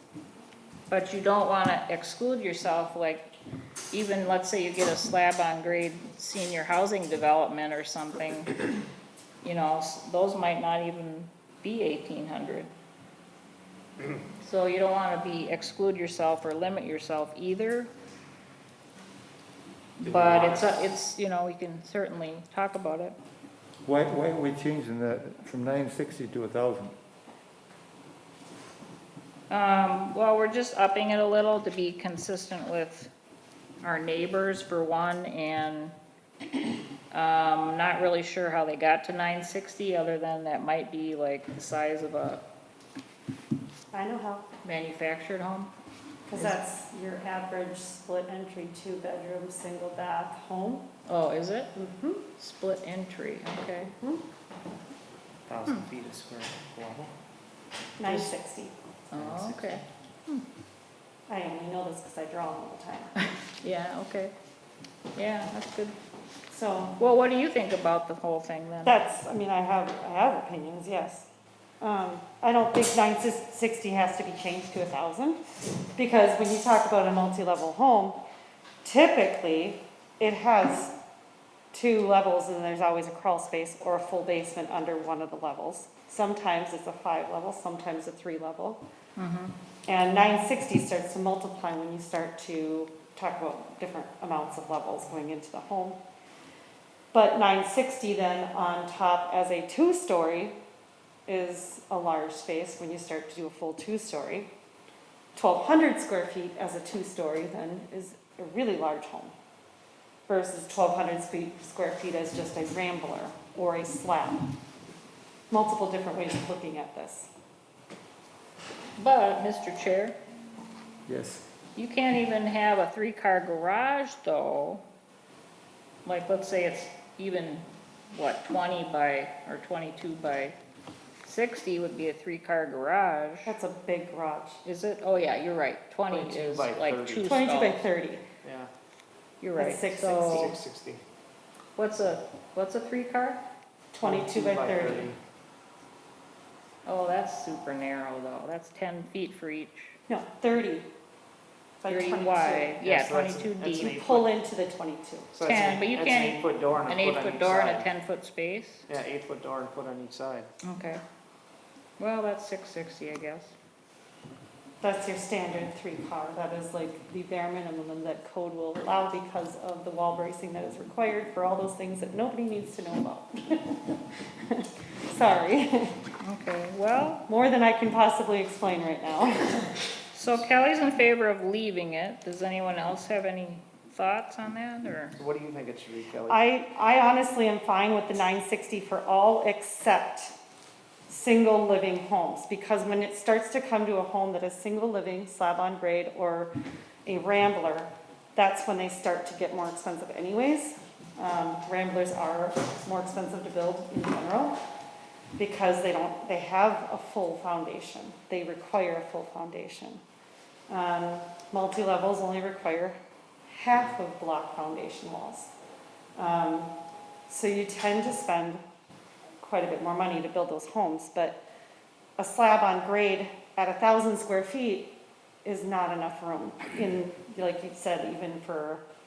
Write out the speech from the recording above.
but you don't wanna exclude yourself, like, even, let's say you get a slab on grade senior housing development or something, you know, s- those might not even be eighteen hundred. So you don't wanna be, exclude yourself or limit yourself either. But it's, a- it's, you know, we can certainly talk about it. Why, why are we changing that from nine sixty to a thousand? Um, well, we're just upping it a little to be consistent with our neighbors for one and, um, not really sure how they got to nine sixty, other than that might be like the size of a I know how, manufactured home. because that's your average split entry, two-bedroom, single bath home. Oh, is it? Mm-hmm. Split entry, okay. Thousand Hmm. feet a square level. Nine sixty. Oh, okay. I only know this because I draw them all the time. Yeah, okay. Yeah, that's good. So Well, what do you think about the whole thing then? that's, I mean, I have, I have opinions, yes. Um, I don't think nine sis- sixty has to be changed to a thousand, because when you talk about a multi-level home, typically, it has two levels and there's always a crawl space or a full basement under one of the levels. Sometimes it's a five level, sometimes a three level. Mm-hmm. And nine sixty starts to multiply when you start to talk about different amounts of levels going into the home. But nine sixty then on top as a two-story is a large space when you start to do a full two-story. Twelve hundred square feet as a two-story then is a really large home versus twelve hundred square feet as just a rambler or a slab. Multiple different ways of looking at this. But, Mr. Chair, Yes. You can't even have a three-car garage though. Like, let's say it's even, what, twenty by, or twenty-two by sixty would be a three-car garage. That's a big garage. Is it? Oh, yeah, you're right. Twenty 22 is by like 30. two Twenty-two by stalls. thirty. Yeah, You're That's right. six So, six sixty. what's a, what's a three-car? 22 by 30. Oh, that's super narrow though. That's ten feet for each. No, thirty by Thirty twenty-two. wide, yeah, so that's- twenty-two that's an deep. You pull into the twenty-two. So that's an Ten, but you eight- that's can't- an eight-foot door and a An foot on eight-foot each door and a side. ten-foot space? Yeah, eight-foot door and a foot on each side. Okay. Well, that's six sixty, I guess. That's your standard three-car. That is like the bare minimum that code will allow because of the wall bracing that is required for all those things that nobody needs to know about. Sorry, Okay, well. more than I can possibly explain right now. So Kelly's in favor of leaving it. Does anyone else have any thoughts on that, or? So what do you think it should be, Kelly? I, I honestly am fine with the nine sixty for all except single living homes, because when it starts to come to a home that is single living, slab on grade, or a rambler, that's when they start to get more expensive anyways. Um, ramblers are more expensive to build in general, because they don't, they have a full foundation, they require a full foundation. Um, multi-levels only require half of block foundation walls. Um, So you tend to spend quite a bit more money to build those homes, but a slab on grade at a thousand square feet is not enough room in, like you said, even for